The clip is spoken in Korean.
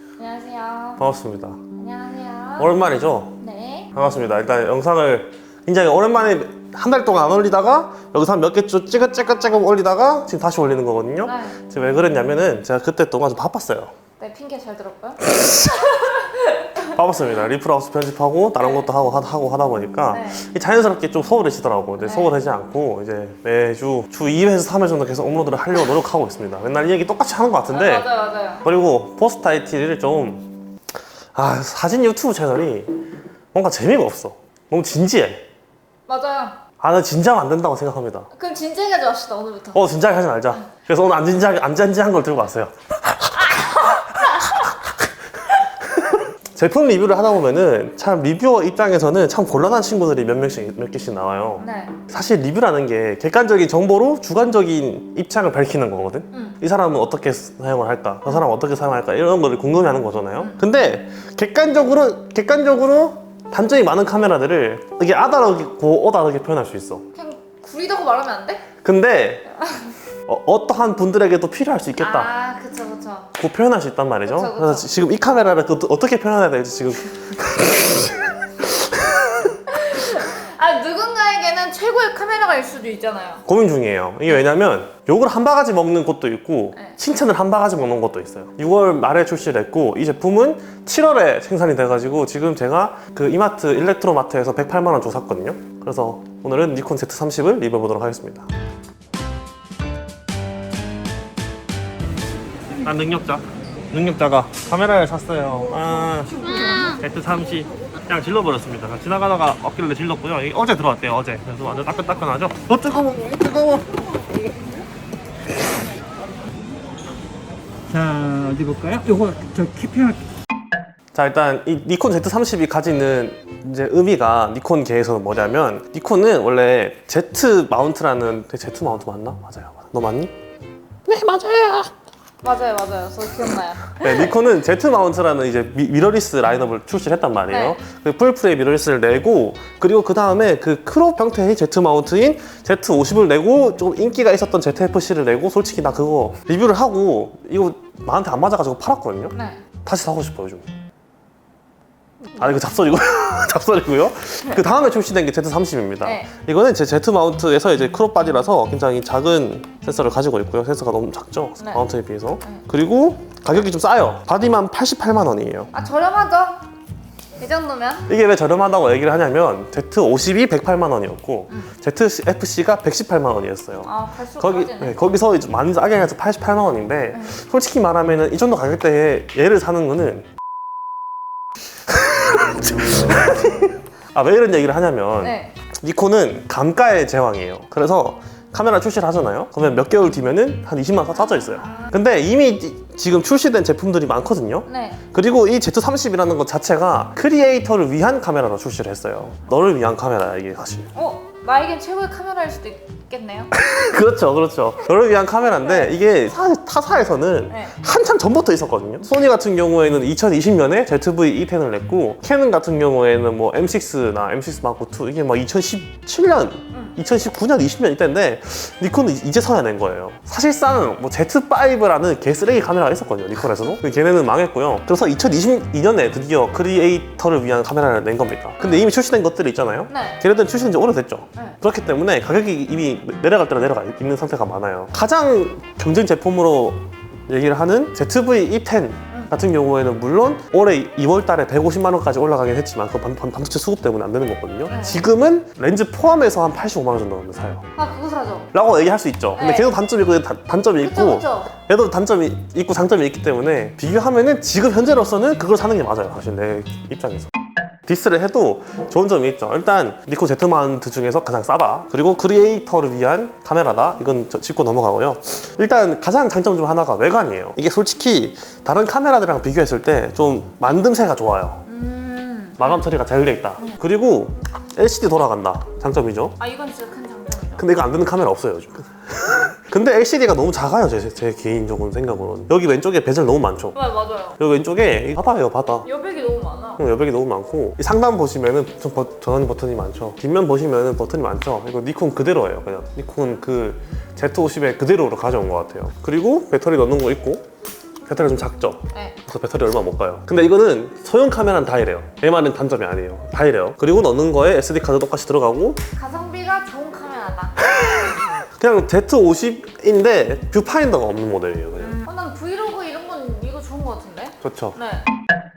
안녕하세요. 반갑습니다. 안녕하세요. 오랜만이죠? 네. 반갑습니다. 일단 영상을 굉장히 오랜만에 한 달 동안 안 올리다가 여기서 한몇개쭉 찍어 찍어 찍어 올리다가 지금 다시 올리는 거거든요. 네. 지금 왜 그랬냐면은 제가 그때 동안 좀 바빴어요. 네, 핑계 잘 들었고요. 바빴습니다. 리플하우스 편집하고 다른 것도 하고 하- 하고 하다 보니까 네. 자연스럽게 좀 소홀해지더라고. 근데 네. 소홀하지 않고 이제 매주 주 2회에서 3회 정도 계속 업로드를 하려고 노력하고 있습니다. 맨날 이 얘기 똑같이 하는 것 같은데 아, 맞아요, 맞아요. 그리고 포스트 IT를 좀 아, 사진 유튜브 채널이 뭔가 재미가 없어. 너무 진지해. 맞아요. 아, 나 진지하면 안 된다고 생각합니다. 그럼 진지하게 합시다 오늘부터. 어, 진지하게 하지 말자. 그래서 오늘 안 진지하게, 안 진지한 걸 들고 왔어요. 제품 리뷰를 하다 보면은 참 리뷰어 입장에서는 참 곤란한 친구들이 몇 명씩, 몇 개씩 나와요. 네. 사실 리뷰라는 게 객관적인 정보로 주관적인 입장을 밝히는 거거든. 음. 이 사람은 어떻게 사용을 할까? 저 사람은 어떻게 사용할까? 이런 거를 궁금해하는 거잖아요. 근데 객관적으로 객관적으로 단점이 많은 카메라들을 이게 아다르고 어다르게 표현할 수 있어. 그냥 구리다고 말하면 안 돼? 근데 어, 떠한 분들에게도 필요할 수 있겠다. 아, 그쵸, 그쵸. 그 표현할 수 있단 말이죠. 그쵸, 그쵸. 래서 지금 이 카메라를 그 어떻게 표현해야 될지 지금 아, 누군가에게는 최고의 카메라가 일 수도 있잖아요. 고민 중이에요. 이게 왜냐면 욕을 한 바가지 먹는 것도 있고 네. 칭찬을 한 바가지 먹는 것도 있어요. 6월 말에 출시를 했고 이 제품은 7월에 생산이 돼가지고 지금 제가 그 이마트 일렉트로마트에서 108만 원 주고 샀거든요. 그래서 오늘은 니콘 Z30을 리뷰해 보도록 하겠습니다. 난 능력자. 능력자가 카메라를 샀어요. 아, Z30 그냥 질러버렸습니다. 그냥 지나가다가 어깨를 질렀고요. 이게 어제 들어왔대요. 어제. 그래서 완전 따끈따끈하죠. 어 뜨거워, 뜨거워. 자 어디 볼까요? 요거 저 키핑할 자 일단 이 니콘 Z30이 가지는 이제 의미가 니콘계에서는 뭐냐면 니콘은 원래 Z 마운트라는 Z 마운트 맞나? 맞아요. 너 맞니? 맞아요, 맞아요. 저 기억나요. 네, 니콘은 Z 마운트라는 이제 미, 미러리스 라인업을 출시를 했단 말이에요. 네. 그 풀프레임 미러리스를 내고 그리고 그 다음에 그 크롭 형태의 Z 마운트인 Z50을 내고 좀 인기가 있었던 ZFC를 내고 솔직히 나 그거 리뷰를 하고 이거 나한테 안 맞아가지고 팔았거든요. 네. 다시 사고 싶어요 좀. 아 이거 잡설이고요. 잡설이고요. 그 다음에 출시된 게 Z30입니다. 네. 이거는 제 Z 마운트에서 이제 크롭 바디라서 굉장히 작은 센서를 가지고 있고요. 센서가 너무 작죠. 네. 마운트에 비해서. 네. 그리고 가격이 좀 싸요. 바디만 88만 원이에요. 아, 저렴하죠? 이 정도면? 이게 왜 저렴하다고 얘기를 하냐면 Z50이 108만 원이었고 ZFC가 118만 원이었어요. 아, 갈수록 거기 빠지네. 네, 거기서 이제 많이 싸게 해서 88만 원인데 네. 솔직히 말하면은 이 정도 가격대에 얘를 사는 거는 아 왜 이런 얘기를 하냐면 네. 니콘은 감가의 제왕이에요. 그래서 카메라 출시를 하잖아요. 그러면 몇 개월 뒤면은 한 20만 원 싸져 있어요. 근데 이미 지금 출시된 제품들이 많거든요. 네. 그리고 이 Z30이라는 것 자체가 크리에이터를 위한 카메라로 출시를 했어요. 너를 위한 카메라야 이게 사실. 어, 나에겐 최고의 카메라일 수도 있겠네요. 그렇죠, 그렇죠. 너를 위한 카메라인데 이게 사실 타사에서는 네. 한참 전부터 있었거든요. 소니 같은 경우에는 2020년에 ZV-E10을 냈고 캐논 같은 경우에는 뭐 M6나 M6 마크 2 이게 막 2017년, 2019년, 20년 이때인데 니콘은 이제 서야 낸 거예요. 사실상 뭐 Z5라는 개 쓰레기 카메라가 있었거든요. 니콘에서도. 근데 걔네는 망했고요. 그래서 2022년에 드디어 크리에이터를 위한 카메라를 낸 겁니다. 근데 이미 출시된 것들이 있잖아요. 네. 걔네들은 출시된 지 오래됐죠. 네. 그렇기 때문에 가격이 이미 내려갈 대로 내려가 있는 상태가 많아요. 가장 경쟁 제품으로 얘기를 하는 ZV-E10 같은 경우에는 물론 올해 2월 달에 150만 원까지 올라가긴 했지만 그 반- 반- 반도체 수급 때문에 안 되는 거거든요. 네. 지금은 렌즈 포함해서 한 85만 원 정도는 사요. 아, 그거 사죠. 라고 얘기할 수 있죠. 근데 네. 걔도 단점이 있고 단- 단점이 그쵸, 있고 그쵸. 얘도 단점이 있고 장점이 있기 때문에 비교하면은 지금 현재로서는 그걸 사는 게 맞아요. 사실 내 입장에서. 디스를 해도 좋은 점이 있죠. 일단 니콘 Z 마운트 중에서 가장 싸다. 그리고 크리에이터를 위한 카메라다. 이건 저- 짚고 넘어가고요. 일단 가장 장점 중 하나가 외관이에요. 이게 솔직히 다른 카메라들이랑 비교했을 때 좀 만듦새가 좋아요. 음. 마감 처리가 잘 돼 있다. 그리고 LCD 돌아간다. 장점이죠. 아, 이건 진짜 큰 장점이죠. 근데 이거 안 되는 카메라 없어요 요즘. 근데 LCD가 너무 작아요 제, 제 개인적인 생각으로는. 여기 왼쪽에 베젤 너무 많죠. 네, 맞아요. 여기 왼쪽에 바다예요 바다. 여백이 너무 많아. 어, 여백이 너무 많고 이 상단 보시면은 좀 버- 전원 버튼이 많죠 뒷면 보시면은 버튼이 많죠 이거 니콘 그대로예요 그냥 니콘 그 Z50에 그대로로 가져온 것 같아요 그리고 배터리 넣는 거 있고 배터리가 좀 작죠? 네. 그래서 배터리 얼마 못 가요. 근데 이거는 소형 카메라는 다 이래요. 얘만은 단점이 아니에요. 다 이래요. 그리고 넣는 거에 SD 카드 똑같이 들어가고 가성비가 좋은 카메라다. 그냥 Z50인데 뷰파인더가 없는 모델이에요. 그냥. 어, 난 브이로그 이런 건 이거 좋은 거 같은데? 좋죠. 네.